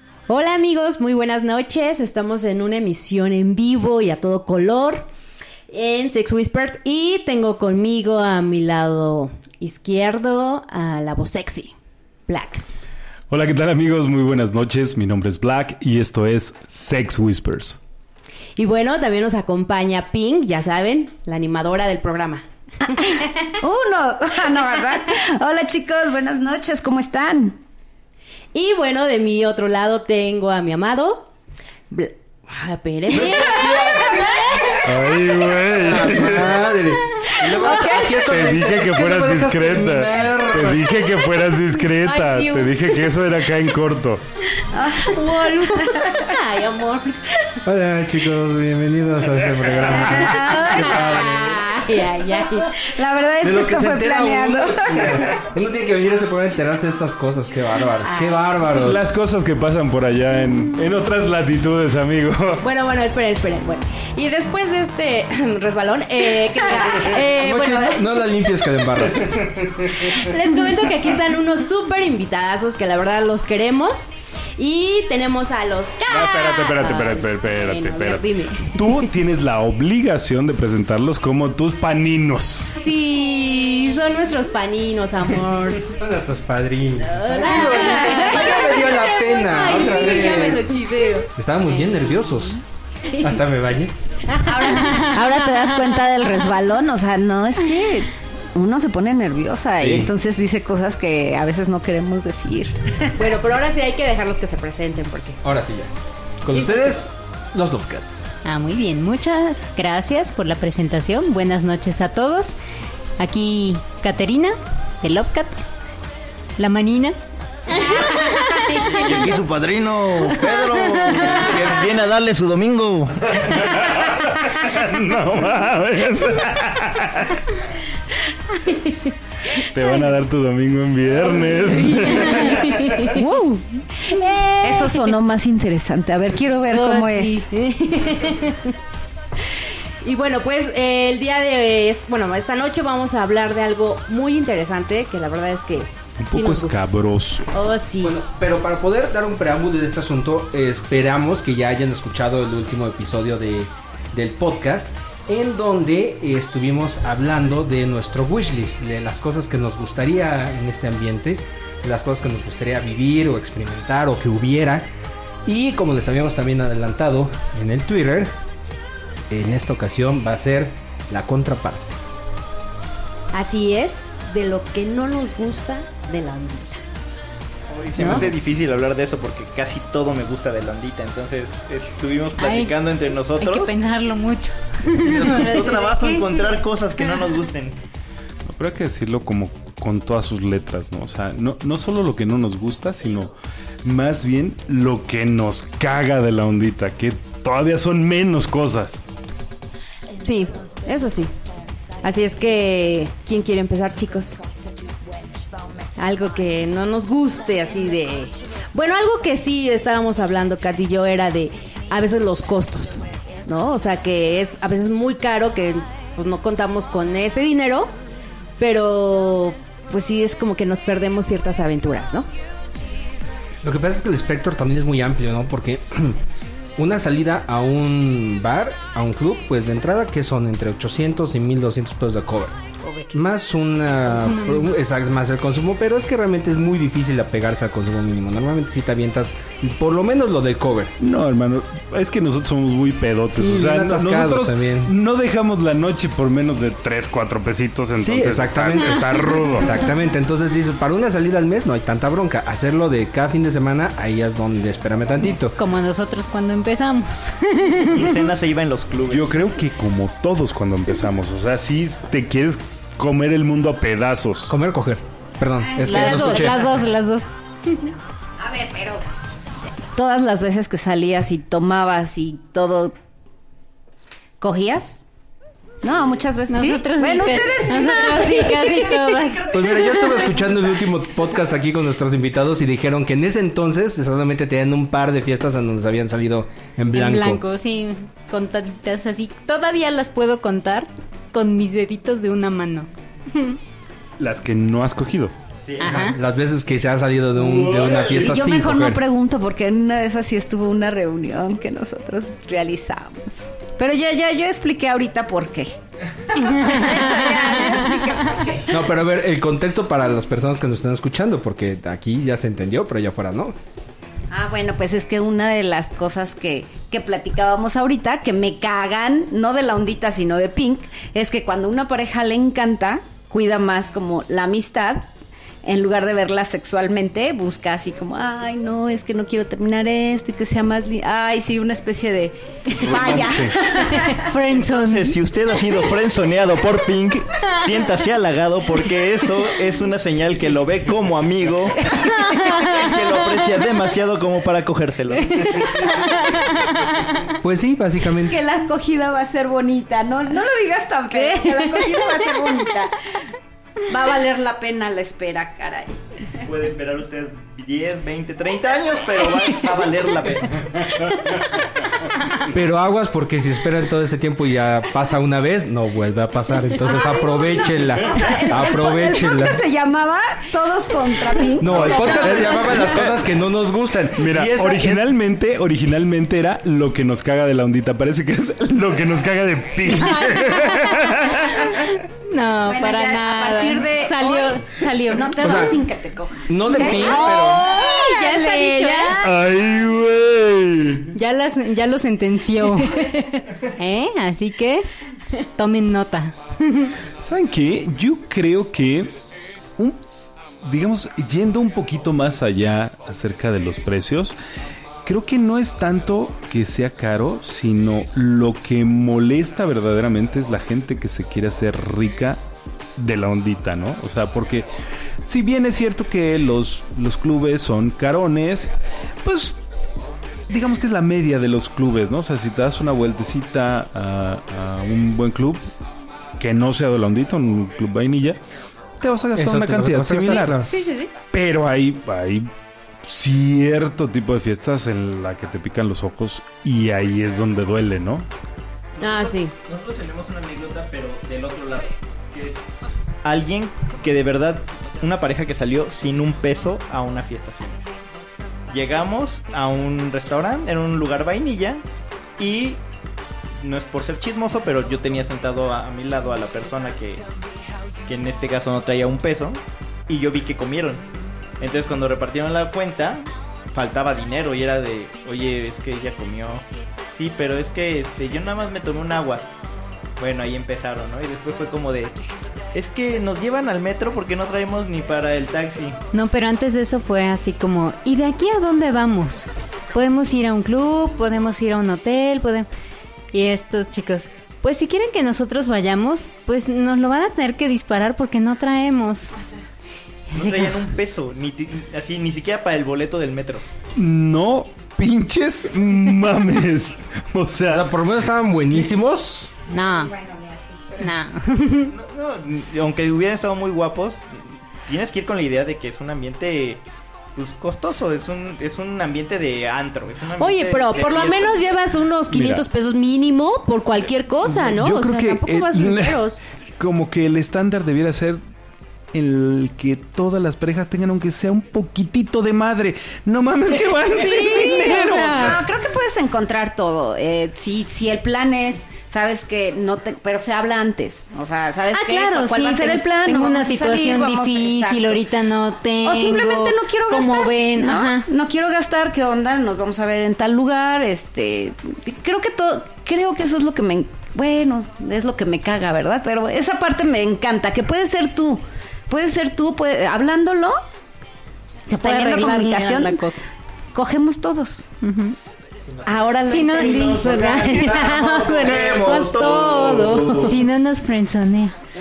Hola amigos, muy buenas noches. Estamos en una emisión en vivo y a todo color en Sex Whispers y tengo conmigo a mi lado izquierdo a la voz sexy, Black. Hola, ¿qué tal amigos? Muy buenas noches. Mi nombre es Black y esto es Sex Whispers. Y bueno, también nos acompaña Pink, ya saben, la animadora del programa. Uno, no, ¿verdad? Hola chicos, buenas noches, ¿cómo están? Y bueno, de mi otro lado tengo a mi amado. Bla- Ah, espérenme. Ay, güey. Y luego, Te dije que fueras discreta. Te dije que fueras discreta. Ay. Te dije que eso era acá en corto. Ay, amor. Hola chicos, bienvenidos a este programa. Qué padre. Ay, ay, ay. La verdad es De que esto que se fue entera planeado. uno. Uno tiene que venir a ese programa a enterarse de estas cosas. Qué bárbaros, qué bárbaros. Las cosas que pasan por allá en, en otras latitudes, amigo. Bueno, bueno, esperen, esperen. Bueno. Y después de este resbalón, eh, que- eh, bueno, no, no la limpies que la embarras. les comento que aquí están unos súper invitadazos que la verdad los queremos. Y tenemos a los... No, espérate, espérate, espérate, espérate, Bueno, espérate. dime. Tú tienes la obligación de presentarlos como tus paninos. Sí, son nuestros paninos, amor. Son nuestros padrinos. Ay, Ya me dio la pena. Ay, otra sí, ya me vez. lo chiveo. Estábamos bien nerviosos. Hasta me bañé. Ahora, ahora te das cuenta del resbalón, o sea, no es que uno se pone nerviosa y entonces dice cosas que a veces no queremos decir. Bueno, pero ahora sí hay que dejarlos que se presenten porque... Ahora sí ya. Con ustedes, los Love Cats. Ah, muy bien. Muchas gracias por la presentación. Buenas noches a todos. Aquí Caterina de Love Cats, la manina. Y aquí su padrino, Pedro, que viene a darle su domingo. No mames. Te van a dar tu domingo en viernes. ¡Wow! Eso sonó más interesante. A ver, quiero ver Oh, cómo sí. es. y bueno, pues eh, el día de... est- Bueno, esta noche vamos a hablar de algo muy interesante que la verdad es que... Un poco escabroso. Oh, sí. Bueno, pero para poder dar un preámbulo de este asunto, esperamos que ya hayan escuchado el último episodio de, del podcast, en donde estuvimos hablando de nuestro wishlist, de las cosas que nos gustaría en este ambiente, las cosas que nos gustaría vivir o experimentar o que hubiera. Y como les habíamos también adelantado en el Twitter, en esta ocasión va a ser la contraparte. Así es, de lo que no nos gusta de la ondita. Hoy se me hace difícil hablar de eso porque casi todo me gusta de la ondita. Entonces estuvimos Ay, platicando entre Hay nosotros. que pensarlo mucho. y nos costó trabajo encontrar cosas que no nos gusten. Pero hay que decirlo como con todas sus letras, ¿no? O sea, no, no solo lo que no nos gusta, sino más bien lo que nos caga de la ondita, que todavía son menos cosas. Sí, eso sí. Así es que, ¿quién quiere empezar, chicos? Algo que no nos guste, así de... Bueno, algo que sí estábamos hablando, Kat y yo, era de a veces los costos, ¿no? O sea, que es a veces muy caro, que pues no contamos con ese dinero, pero pues sí es como que nos perdemos ciertas aventuras, ¿no? Lo que pasa es que el espectro también es muy amplio, ¿no? Porque una salida a un bar, a un club, pues de entrada que son entre 800 y 1200 pesos de cover. Más una... Exacto, más el consumo, pero es que realmente es muy difícil apegarse al consumo mínimo. Normalmente si te avientas por lo menos lo del cover. No, hermano, es que nosotros somos muy pedotes. Sí, o sea, nosotros también. no dejamos la noche por menos de 3, 4 pesitos. Entonces sí, exactamente. Está, está rudo. Exactamente, entonces dices, para una salida al mes no hay tanta bronca. Hacerlo de cada fin de semana, ahí es donde espérame tantito. Como nosotros cuando empezamos. Mi cena se iba en los clubes. Yo creo que como todos cuando empezamos, o sea, si te quieres comer el mundo a pedazos. Comer o coger. Perdón, es que las no dos, escuché. las dos, las dos. Todas las veces que salías y tomabas y todo, ¿cogías? No, muchas veces sí. Nosotros Bueno, sí, ustedes nosotros sí, casi todas. Pues mira, yo estuve escuchando el último podcast aquí con nuestros invitados y dijeron que en ese entonces solamente tenían un par de fiestas en donde se habían salido en blanco. En blanco, sí, contaditas así. Todavía las puedo contar con mis deditos de una mano. Las que no has cogido. Ajá. Las veces que se ha salido de, un- de una fiesta yo sin mejor no pregunto porque en una de esas sí estuvo una reunión que nosotros realizamos. Pero ya, ya, yo expliqué ahorita por qué. No, pero a ver, el contexto para las personas que nos están escuchando, porque aquí ya se entendió, pero allá afuera no. Ah, bueno, pues es que una de las cosas que, que platicábamos ahorita, que me cagan, no de la ondita, sino de Pink, es que cuando una pareja le encanta, cuida más como la amistad. En lugar de verla sexualmente, busca así como, ay, no, es que no quiero terminar esto y que sea más... li- Ay, sí, una especie de falla. Friendzone. Entonces, si usted ha sido frenzoneado por Pink, siéntase halagado porque eso es una señal que lo ve como amigo, que lo aprecia demasiado como para cogérselo. Pues sí, básicamente. que la acogida va a ser bonita. No, no lo digas tan feo, que la acogida va a ser bonita. Va a valer la pena la espera, caray. Puede esperar usted 10, 20, 30 años, pero va a valer la pena. Pero aguas porque si esperan todo este tiempo y ya pasa una vez, no vuelve a pasar. Entonces aprovechenla. El Aprovechenla. podcast se llamaba Todos contra Pink. No, el podcast se llamaba las cosas que no nos gustan. Mira, originalmente, originalmente era lo que nos caga de la ondita. Parece que es lo que nos caga de Pink. No, Bueno, para ya, nada. A partir de salió, hoy, salió. No te O sea, vas sin que te cojan. es- No de ¿Ok? pin, pero... Ay, ya está le- dicho. ya. Ay, güey. Ya, las, ya lo sentenció. ¿Eh? Así que tomen nota. ¿Saben qué? Yo creo que, un- digamos, yendo un poquito más allá acerca de los precios, creo que no es tanto que sea caro, sino lo que molesta verdaderamente es la gente que se quiere hacer rica de la ondita, ¿no? O sea, porque si bien es cierto que los, los clubes son carones, pues digamos que es la media de los clubes, ¿no? O sea, si te das una vueltecita a, a un buen club, que no sea de la ondita, un club vainilla, te vas a gastar Eso una cantidad gastar, similar. claro. Sí, sí, sí. Pero hay, hay cierto tipo de fiestas en la que te pican los ojos y ahí es donde duele, ¿no? Ah, sí. Nosotros tenemos una anécdota, pero del otro lado, que es alguien que de verdad, una pareja que salió sin un peso a una fiesta suya. Llegamos a un restaurante, en un lugar vainilla, y no es por ser chismoso, pero yo tenía sentado a, a mi lado a la persona que, que en este caso no traía un peso, y yo vi que comieron. Entonces cuando repartieron la cuenta, faltaba dinero y era de, oye, es que ella comió. Sí, pero es que este, yo nada más me tomé un agua. Bueno, ahí empezaron, ¿no? Y después fue como de, es que nos llevan al metro porque no traemos ni para el taxi. No, pero antes de eso fue así como, ¿y de aquí a dónde vamos? Podemos ir a un club, podemos ir a un hotel, podemos... Y estos chicos, pues si quieren que nosotros vayamos, pues nos lo van a tener que disparar porque no traemos. No traían un peso, ni ti- así, ni siquiera para el boleto del metro. No pinches mames. O O sea, por lo menos estaban buenísimos. No, no. No, no, aunque hubieran estado muy guapos, tienes que ir con la idea de que es un ambiente pues costoso, es un es un ambiente de antro, es un ambiente Oye, pero de por lo menos llevas unos 500 Mira. pesos mínimo por cualquier cosa, ¿no? yo o creo sea, que tampoco eh, vas sinceros. como que el estándar debiera ser el que todas las parejas tengan aunque sea un poquitito de madre. No mames que van sin dinero. o sea, No, creo que puedes encontrar todo. Eh, si, si el plan es, sabes que no te, pero se habla antes. O sea, sabes Ah, qué? claro, cuál sí. va a ser el plan. Tengo una salir, situación difícil, exacto. ahorita no tengo. O simplemente no quiero gastar. Como ven, ¿no? ajá. No quiero gastar, ¿qué onda? Nos vamos a ver en tal lugar. Este, creo que todo, creo que eso es lo que me, bueno, es lo que me caga, ¿verdad? Pero esa parte me encanta, que puede ser tú, puede ser tú, puede, hablándolo, Se puede teniendo arreglar comunicación, la cosa. cogemos todos. Ahora lo Si no, entendí. Cogemos todo. si no nos frenzonea.